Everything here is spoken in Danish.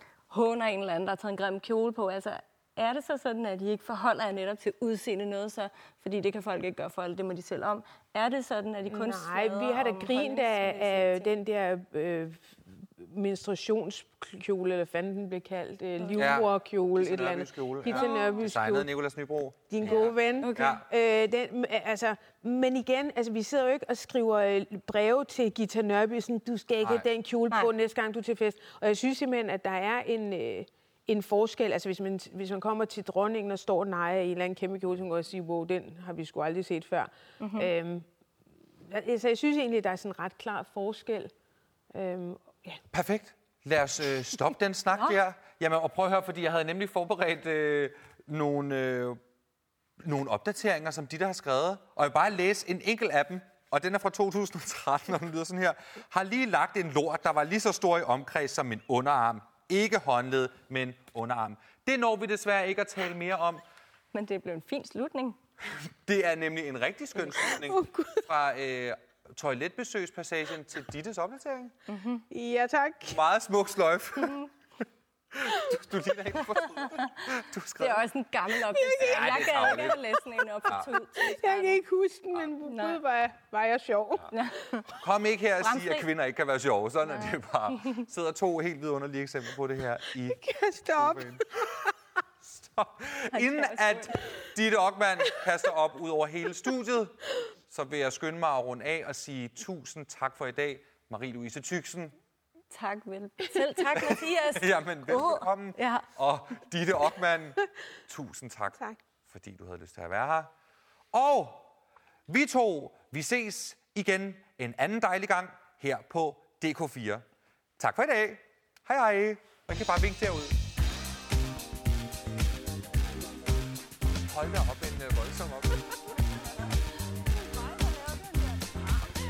håner en eller anden, der har taget en grim kjole på? Altså, er det så sådan, at I ikke forholder jer netop til udseende noget så, fordi det kan folk ikke gøre for alle, det må de selv om. Er det sådan, at I kun Nej, vi har da grint af, af den der øh, menstruationskjole, eller hvad fanden den blev kaldt, øh, livmorkjole, Ghita et eller andet. Nørbys kjole, ja. Gita Nørbys Designet kjole. Nikolas Nybro. Din gode ven. Okay. Øh, den, m- altså, men igen, altså, vi sidder jo ikke og skriver øh, breve til Gita Nørby, sådan, du skal ikke Nej. have den kjole på Nej. næste gang, du er til fest. Og jeg synes simpelthen, at der er en, øh, en forskel. Altså, hvis man, hvis man kommer til dronningen og står og nejer i en eller anden kæmpe kjole, så kan man godt sige, wow, den har vi sgu aldrig set før. Mm-hmm. Øhm, altså, jeg synes egentlig, at der er sådan en ret klar forskel. Øhm, ja. Perfekt. Lad os øh, stoppe den snak der. Jamen, og prøv at høre, fordi jeg havde nemlig forberedt øh, nogle, øh, nogle opdateringer, som de, der har skrevet. Og jeg vil bare læse en enkelt af dem, og den er fra 2013, og den lyder sådan her. Har lige lagt en lort, der var lige så stor i omkreds som min underarm. Ikke håndled, men underarm. Det når vi desværre ikke at tale mere om. Men det blev en fin slutning. Det er nemlig en rigtig skøn slutning oh, fra øh, toiletbesøgspassagen til Dittes opdatering. ja, tak. Meget smuk sløjf. du, du ligner ikke forstået. Du har Det skrevet er også en gammel opdatering. Ja, Jeg det er gad tarveligt. ikke at læse sådan en op for to. Jeg kan ikke huske den, men Nej. gud, var, var jeg sjov. Kom ikke her og sig, at Bramfri. kvinder ikke kan være sjove. Sådan er det bare. Sidder to helt vidunderlige eksempler på det her i Stop. sofaen. Stop. Inden at Ditte Ockmann kaster op ud over hele studiet, så vil jeg skynde mig at runde af og sige tusind tak for i dag. Marie-Louise Tyksen, Tak, vel. Selv tak, Mathias. jamen velkommen. Åh, ja. Og Ditte Ockmann, tusind tak, Tak. fordi du havde lyst til at være her. Og vi to, vi ses igen en anden dejlig gang her på DK4. Tak for i dag. Hej hej. Man kan bare vinke derud. Hold da op en øh, voldsom op.